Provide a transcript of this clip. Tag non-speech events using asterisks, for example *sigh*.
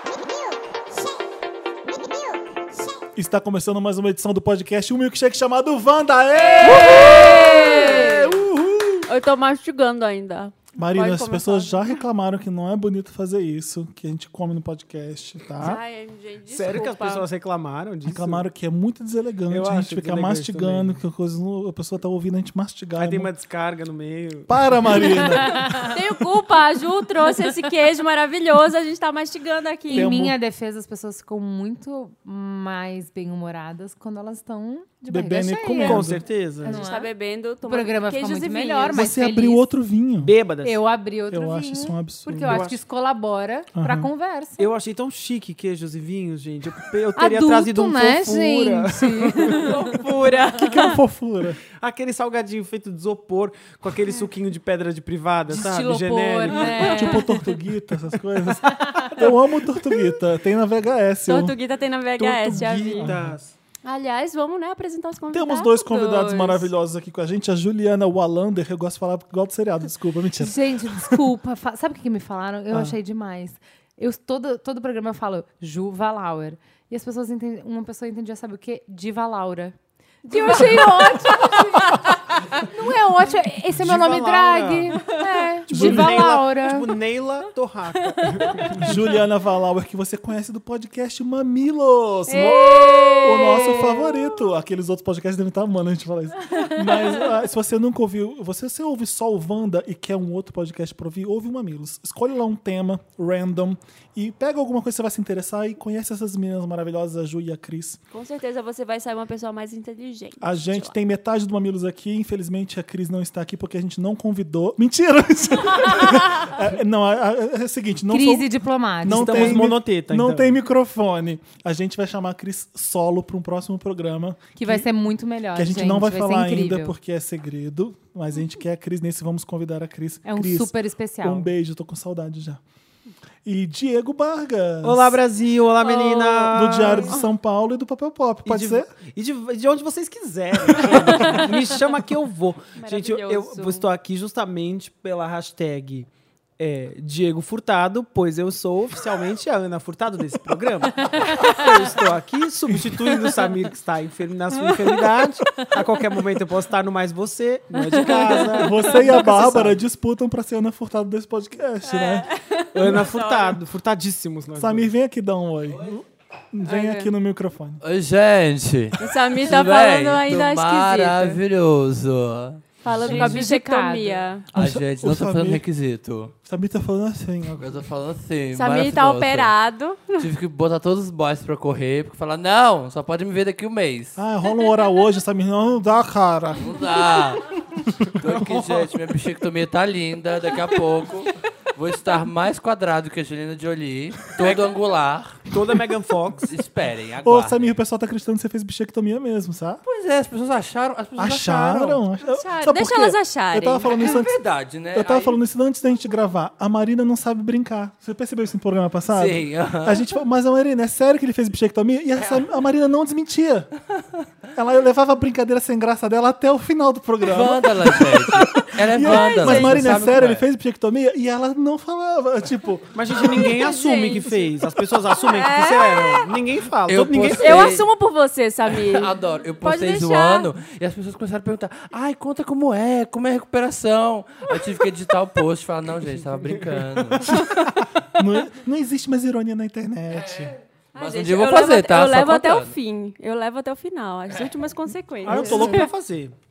Está começando mais uma edição do podcast Um Milkshake chamado Wanda. Ê! Uhul! Eu tô mastigando ainda. Marina, Pode as começar. pessoas já reclamaram que não é bonito fazer isso, que a gente come no podcast, tá? Ai, gente, desculpa. Sério que as pessoas reclamaram disso? Reclamaram que é muito deselegante Eu a gente acho ficar deselegante mastigando, também. que a, coisa, não- a pessoa tá ouvindo a gente mastigar. Aí é tem mu- uma descarga no meio. Para, Marina! Tenho culpa, a Ju trouxe esse queijo maravilhoso, a gente tá mastigando aqui. Tem Em um- minha defesa, as pessoas ficam muito mais bem-humoradas quando elas estão de barriga Bebendo e cheia. comendo. Com certeza. A gente Não tá é? bebendo, tomando O programa fica queijos muito e melhor, vinhos. *laughs* mas Você feliz. abriu outro vinho. Bêbadas. Eu abri outro Eu vinho, acho isso um absurdo. porque eu, Eu acho acho- que isso colabora pra Aham. conversa. Eu achei tão chique queijos e vinhos, gente. Eu, eu teria Adulto, trazido um né, fofura. gente? *laughs* Fofura. Que é uma fofura. Aquele salgadinho feito de isopor com aquele suquinho de pedra de privada, É. De sabe? estilopor, Genérico. né? Tipo tortuguita, essas coisas. Eu amo tortuguita. Tem na VHS. *laughs* eu- Tortuguita tem na Ah, é, VHS, já vi. Tortuguitas. Aliás, vamos, né, apresentar os convidados. Temos dois convidados maravilhosos aqui com a gente. A Juliana Wallander. Eu gosto de falar igual do seriado. Desculpa, *laughs* mentira. Gente, desculpa. Fa- Sabe o que, que me falaram? Eu Ah. achei demais. Eu, todo, todo programa eu falo Ju Valauer. E as pessoas entendem. Uma pessoa entendia, sabe o quê? Diva Laura. Que eu achei ótimo. gente. Não é ótimo. Esse é meu Diva nome Laura. drag. É. Tipo, Diva Neila- Laura. Tipo Neila *laughs* Torraca. Juliana Valauer, que você conhece do podcast Mamilos. O nosso favorito. Aqueles outros podcasts devem estar amando a gente falar isso. Mas ah, se você nunca ouviu, você se ouve só o Wanda e quer um outro podcast pra ouvir, ouve o Mamilos. Escolhe lá um tema random e pega alguma coisa que você vai se interessar e conhece essas meninas maravilhosas, a Ju e a Cris. Com certeza você vai sair uma pessoa mais inteligente. A gente tem metade do Mamilos aqui. Infelizmente, a Cris não está aqui porque a gente não convidou. *laughs* Mentira! É, não, a- a- é, o seguinte, não Crise sou- diplomática. não Estamos tem, mi- monoteta, não então. tem microfone. A gente vai chamar a Cris solo para um próximo programa. Que vai ser muito melhor. Que a gente, não vai, Ah, ser falar incrível. ainda porque é segredo. Mas a gente quer a Cris nesse. Vamos convidar a Cris. É um Cris, super especial. Um beijo, tô com saudade já. E Diego Vargas. Olá, Brasil. Oh. Olá, menina. Do Diário de São Paulo e do Papel Pop. Pode e de, ser? E de, de onde vocês quiserem. Me chama que eu vou. Gente, eu, eu Maravilhoso. estou aqui justamente pela hashtag é, Diego Furtado, pois eu sou oficialmente a Ana Furtado desse programa. eu estou aqui substituindo o Samir, que está enfermo, na sua enfermidade. A qualquer momento eu posso estar no Mais Você, não é de casa. *laughs* Você e Nunca a se Bárbara sabe. disputam pra ser Ana Furtado desse podcast, né? Ana Furtado, furtadíssimos. Nós Samir, vem aqui dar um oi. Vem aqui no microfone. Oi, gente. O Samir tá Tudo falando bem? ainda Tô esquisito. Maravilhoso. Falando com a Reivindicado. bichectomia. A Nossa, gente o não tá Samir- falando requisito. Samir tá falando assim agora. Eu tô falando assim. Samir tá maravilhoso. operado. Tive que botar todos os boys pra correr, porque falar, não, só pode me ver daqui um mês. Ah, rola um oral hoje, Samir. Não, não dá, cara. Não *laughs* dá. tô aqui, gente. Minha bichectomia tá linda. Daqui a pouco vou estar mais quadrado que a Angelina Jolie. Todo angular. Toda Megan Fox. Esperem, Ô, aguardem. Samir, o pessoal tá acreditando que você fez bichectomia mesmo, sabe? Pois é, as pessoas acharam. As pessoas acharam. Acharam? acharam. Acharam. Sabe por Deixa quê? elas acharem. Eu tava falando isso É antes. verdade, né? Eu tava Aí- falando isso antes da gente gravar. A Marina não sabe brincar. Você percebeu isso no programa passado? Sim, aham. É. A gente falou, mas a Marina, é sério que ele fez bichectomia? E a, Sam- a Marina não desmentia. Ela levava a brincadeira sem graça dela até o final do programa. Vândala, gente. Ela é E ela- vândala. mas vocês Marina, é sabem sério, como é. ele fez bichectomia? E ela não falava. Tipo, Mas, gente, ninguém assume que fez. As pessoas assumem que fizeram. Ninguém fala. Eu Todo- ninguém postei- Eu assumo por você, Samir. *laughs* Adoro. Eu Pode postei deixar. zoando e as pessoas começaram a perguntar: ai, conta como é, como é a recuperação. Eu tive que editar o post e falar: não, gente, tava brincando. não, não existe mais ironia na internet. Ah, Mas um gente, dia eu vou fazer, levo, até- tá? Eu Só levo até o contando. fim. Eu levo até o final. As *laughs* últimas consequências. Ah, eu tô louco pra fazer.